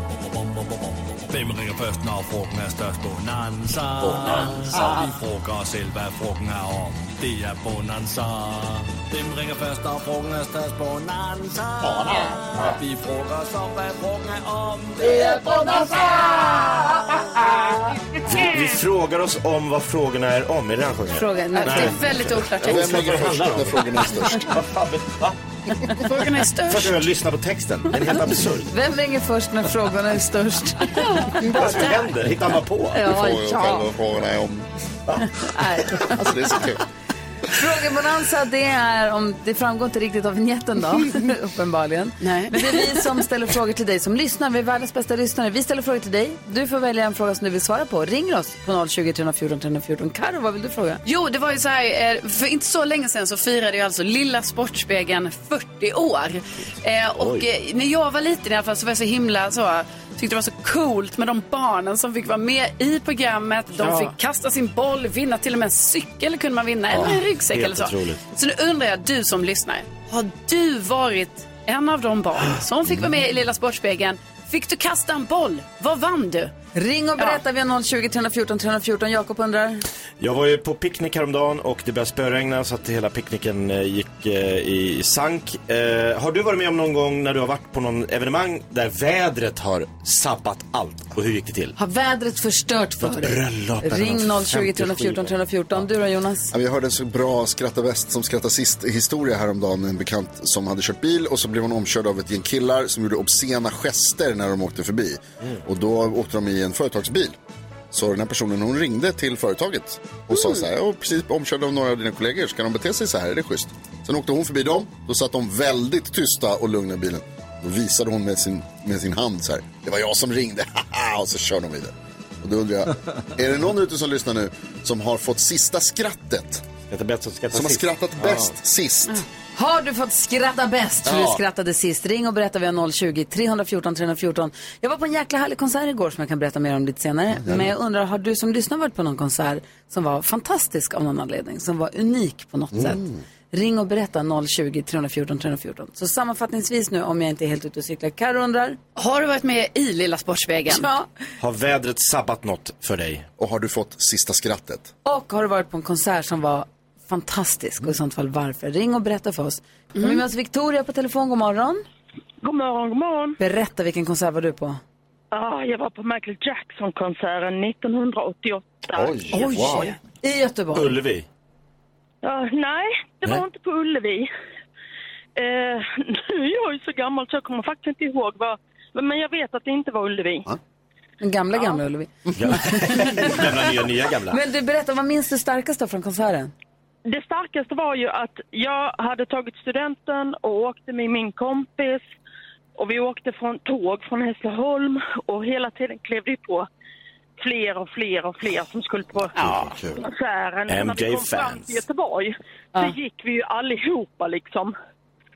Hvem ringer først, når frugten er størst? Bonanza. Bonanza. Vi frugger os selv, hvad frugten er om. Det er Bonanza. Hvem ringer først, når frugten er størst? Bonanza. Bonanza. Vi frugger os om, hvad frugten er om. Det er vi frågar oss om vad frågorna är om. Är det den sjunger? Frågan, Det är väldigt oklart. Vem det först när frågan är störst? Vad fan vet- va? Frågan är Först störst. när jag lyssnar på texten. Den är helt absurd. Vem ringer först när frågorna är störst? Vad är det som händer? Hittar man på? Ja, Frågar jag själv ja. vad frågan är om. Nej. Alltså det är så kul. Frågebonanza, det är om, det framgår inte riktigt av vignetten då, uppenbarligen. Nej. Men det är vi som ställer frågor till dig som lyssnar. Vi är världens bästa lyssnare. Vi ställer frågor till dig. Du får välja en fråga som du vill svara på. Ring oss på 020 314 314. Karo, vad vill du fråga? Jo, det var ju så här, eh, för inte så länge sedan så firade ju alltså Lilla Sportspegeln 40 år. Eh, och eh, när jag var liten i alla fall så var jag så himla så, tyckte det var så coolt med de barnen som fick vara med i programmet. De Ja. fick kasta sin boll, vinna till och med en cykel kunde man vinna, eller en ryggsäck eller så. otroligt. Så nu undrar jag, du som lyssnar, har du varit en av de barn som fick vara med i Lilla Sportspegeln? Fick du kasta en boll? Vad vann du? Ring och berätta. Vi har 020 314 314. Jakob undrar. Jag var ju på picknick häromdagen och det började spöregna så att hela picknicken eh, gick eh, i sank. Eh, har du varit med om någon gång när du har varit på någon evenemang där vädret har sabbat allt? Och hur gick det till? Har vädret förstört för dig? bröllop eller Ring något 020 314 314. Du då Jonas? Ja, Vi hörde en så bra skratta bäst som skratta sist historia häromdagen med en bekant som hade kört bil och så blev hon omkörd av ett gäng killar som gjorde obscena gester när de åkte förbi. Och då åkte de i en företagsbil. Så den här personen hon ringde till företaget och sa så här, jag är precis omkörd av några av dina kollegor, ska de bete sig så här, är det schysst? Sen åkte hon förbi dem, då satt de väldigt tysta och lugna i bilen. Då visade hon med sin, med sin hand så här, det var jag som ringde, och så kör de vidare. Och då undrar jag, är det någon ute som lyssnar nu som har fått sista skrattet? Som har skrattat bäst sist. Har du fått skratta bäst för Ja. du skrattade sist? Ring och berätta via 020 314 314. Jag var på en jäkla härlig konsert igår som jag kan berätta mer om lite senare. Men jag undrar, har du som lyssnar varit på någon konsert som var fantastisk av någon anledning? Som var unik på något sätt? Ring och berätta 020 314 314. Så sammanfattningsvis nu, om jag inte är helt ute och cyklar. Karo undrar? Har du varit med i Lilla Sportspegeln? Ja. Har vädret sabbat något för dig? Och har du fått sista skrattet? Och har du varit på en konsert som var fantastisk? Och i sånt fall varför? Ring och berätta för oss. Mm. Vi har med oss Victoria på telefon. God morgon. God morgon, god morgon. Berätta, vilken konsert var du på? Ah, jag var på Michael Jackson-konserten 1988. Oj, wow. I Göteborg. Ullevi? Ja, nej, det var Nej. inte på Ullevi. Eh, nu är jag ju så gammal så jag kommer faktiskt inte ihåg vad. Men jag vet att det inte var Ullevi. Den gamla, gamla Ullevi. Gamla, nya, nya, gamla. Men du, berätta, vad minns du starkast då från konserten? Det starkaste var ju att jag hade tagit studenten och åkte med min kompis. Och vi åkte från tåg från Hässleholm och hela tiden klev det på fler och fler och fler som skulle på konserten. Och När vi kom fram till Göteborg så gick vi ju allihopa liksom